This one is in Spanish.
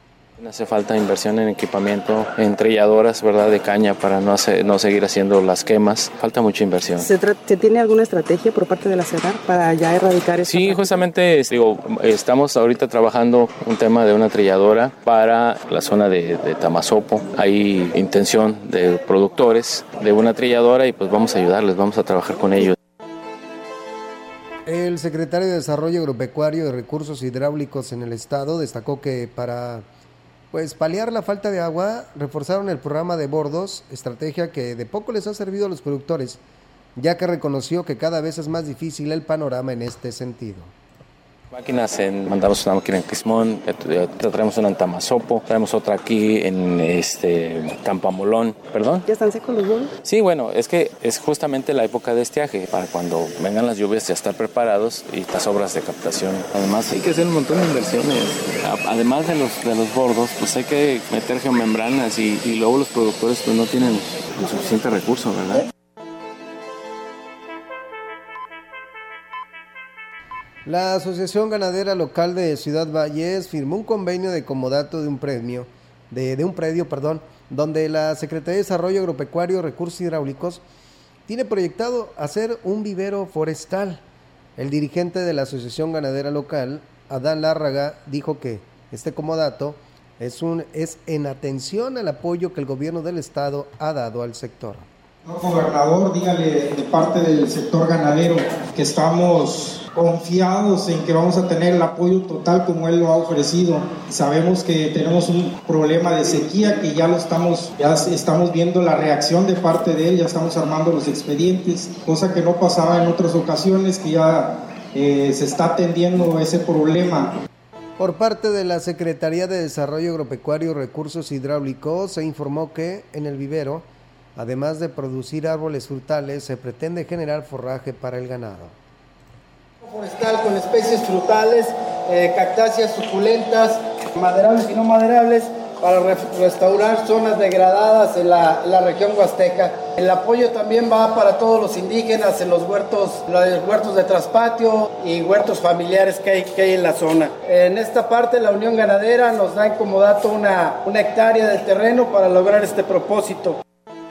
Hace falta inversión en equipamiento, en trilladoras ¿verdad? de caña para no, hacer, no seguir haciendo las quemas. Falta mucha inversión. ¿Se, tiene alguna estrategia por parte de la CEDAR para ya erradicar eso? Sí, justamente digo, estamos ahorita trabajando un tema de una trilladora para la zona de, de Tamazopo. Hay intención de productores de una trilladora y pues vamos a ayudarles, vamos a trabajar con ellos. El secretario de Desarrollo Agropecuario y Recursos Hidráulicos en el estado destacó que para pues paliar la falta de agua reforzaron el programa de bordos, estrategia que de poco les ha servido a los productores, ya que reconoció que cada vez es más difícil el panorama en este sentido. Máquinas, en, mandamos una máquina en Quismón, traemos una en Tamazopo, traemos otra aquí en este Campamolón, perdón. ¿Ya están secos los bolos? Sí, bueno, es que es justamente la época de estiaje, para cuando vengan las lluvias ya estar preparados y las obras de captación. Además hay que hacer un montón de inversiones. Además de los, de los bordos, pues hay que meter geomembranas y, y luego los productores pues no tienen el suficiente recurso, ¿verdad? La Asociación Ganadera Local de Ciudad Valles firmó un convenio de comodato de un premio, de, un predio, perdón, donde la Secretaría de Desarrollo Agropecuario y Recursos Hidráulicos tiene proyectado hacer un vivero forestal. El dirigente de la Asociación Ganadera Local, Adán Lárraga, dijo que este comodato es, un, es en atención al apoyo que el gobierno del estado ha dado al sector. Gobernador, dígale de parte del sector ganadero que estamos confiados en que vamos a tener el apoyo total como él lo ha ofrecido. Sabemos que tenemos un problema de sequía que ya lo estamos, ya estamos viendo la reacción de parte de él, ya estamos armando los expedientes, cosa que no pasaba en otras ocasiones, que ya eh, se está atendiendo ese problema. Por parte de la Secretaría de Desarrollo Agropecuario y Recursos Hidráulicos se informó que en el vivero, además de producir árboles frutales, se pretende generar forraje para el ganado forestal con especies frutales, eh, cactáceas suculentas, maderables y no maderables, para restaurar zonas degradadas en la, en la, región huasteca. El apoyo también va para todos los indígenas en los huertos, los huertos de traspatio y huertos familiares que hay, que hay en la zona. En esta parte la Unión Ganadera nos da en comodato una, una hectárea de terreno para lograr este propósito.